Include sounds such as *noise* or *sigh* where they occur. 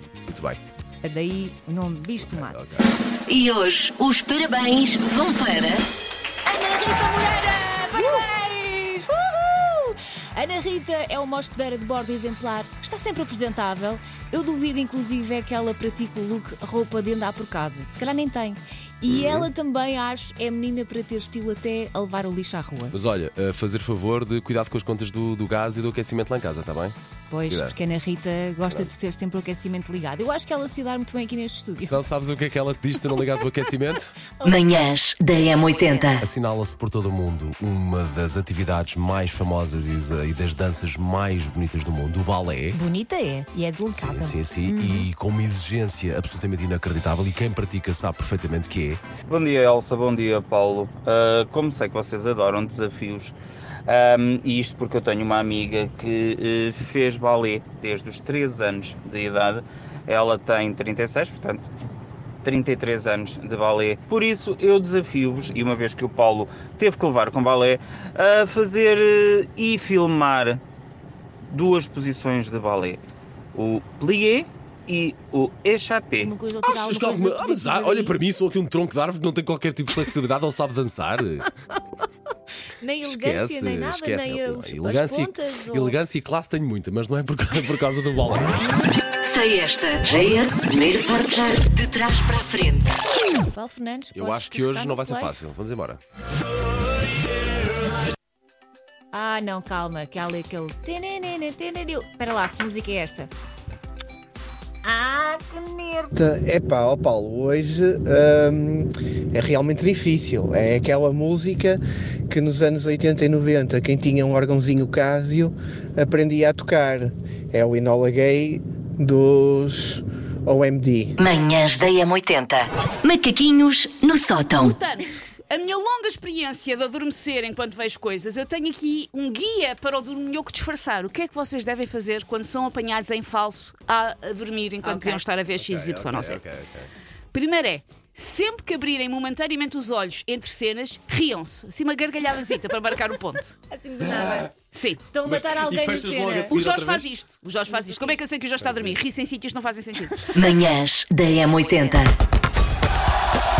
Muito bem. Daí o nome Bicho do Mato. E hoje os parabéns vão para. Ana Rita Moreira! Parabéns! Uh! Uhul! Ana Rita é uma hospedeira de bordo exemplar, está sempre apresentável. Eu duvido, inclusive, é que ela pratique o look roupa de andar por casa. Se calhar nem tem. E Uhum. ela também, acho, é menina para ter estilo até a levar o lixo à rua. Mas olha, eh, fazer favor de cuidado com as contas do, do gás e do aquecimento lá em casa, está bem? Pois, Cuidado. porque a Ana Rita gosta de ter sempre o aquecimento ligado. Eu acho que ela se dá muito bem aqui neste estúdio. Se não sabes o que é que ela te diz, tu não ligas o aquecimento? Manhãs da M80. Assinala-se por todo o mundo uma das atividades mais famosas diz, e das danças mais bonitas do mundo, o balé. Bonita é, e é delicada. Sim, sim, sim. E com uma exigência absolutamente inacreditável, e quem pratica sabe perfeitamente que é. Bom dia, Elsa. Bom dia, Paulo. Ah, como sei que vocês adoram desafios, ahm, e isto porque eu tenho uma amiga que eh, fez balé desde os 3 anos de idade. Ela tem 36, portanto, 33 anos de balé. Por isso, eu desafio-vos, e uma vez que o Paulo teve que levar com balé, a fazer eh, e filmar duas posições de balé: o plié e o échappé. Uma coisa, ou tirar alguma Ah, coisa positiva daí. mim, sou aqui um tronco de árvore que não tem qualquer tipo de flexibilidade ou sabe *laughs* dançar. Nem elegância, nem nada, nem Não, os, é elegância, as pontas. ou- elegância e classe tenho muita, mas não é por, ca- *laughs* por causa do balé. Sei esta. JS, primeiro portar de trás para a frente. Paulo Fernandes, Eu podes acho que hoje carregar não no vai ser play. fácil. Vamos embora. Ah, não, calma, que há ali aquele. tenenene, teneneu. Espera lá, que música é esta? Ah, que nervo! É pá, ó Paulo, hoje hum, é realmente difícil. É aquela música que nos anos 80 e 90 quem tinha um órgãozinho Casio aprendia a tocar. É o Enola Gay dos OMD. Manhãs da M80. Macaquinhos no sótão. Portanto, a minha longa experiência de adormecer enquanto vejo coisas, eu tenho aqui um guia para o dorminhoco disfarçar. O que é que vocês devem fazer quando são apanhados em falso a, a dormir enquanto Ok. deviam estar a ver XY, não sei. Primeiro é, sempre que abrirem momentaneamente os olhos entre cenas, riam-se. Assim uma gargalhadazita para marcar o ponto. Assim *laughs* do nada. Sim. Estão a matar alguém na fechas logo cena. assim. O Ir Jorge outra faz isto. O Jorge faz isto. Como é que eu sei que o Jorge está a dormir? Ri-se em sítios que não fazem sentido. Manhãs da M80.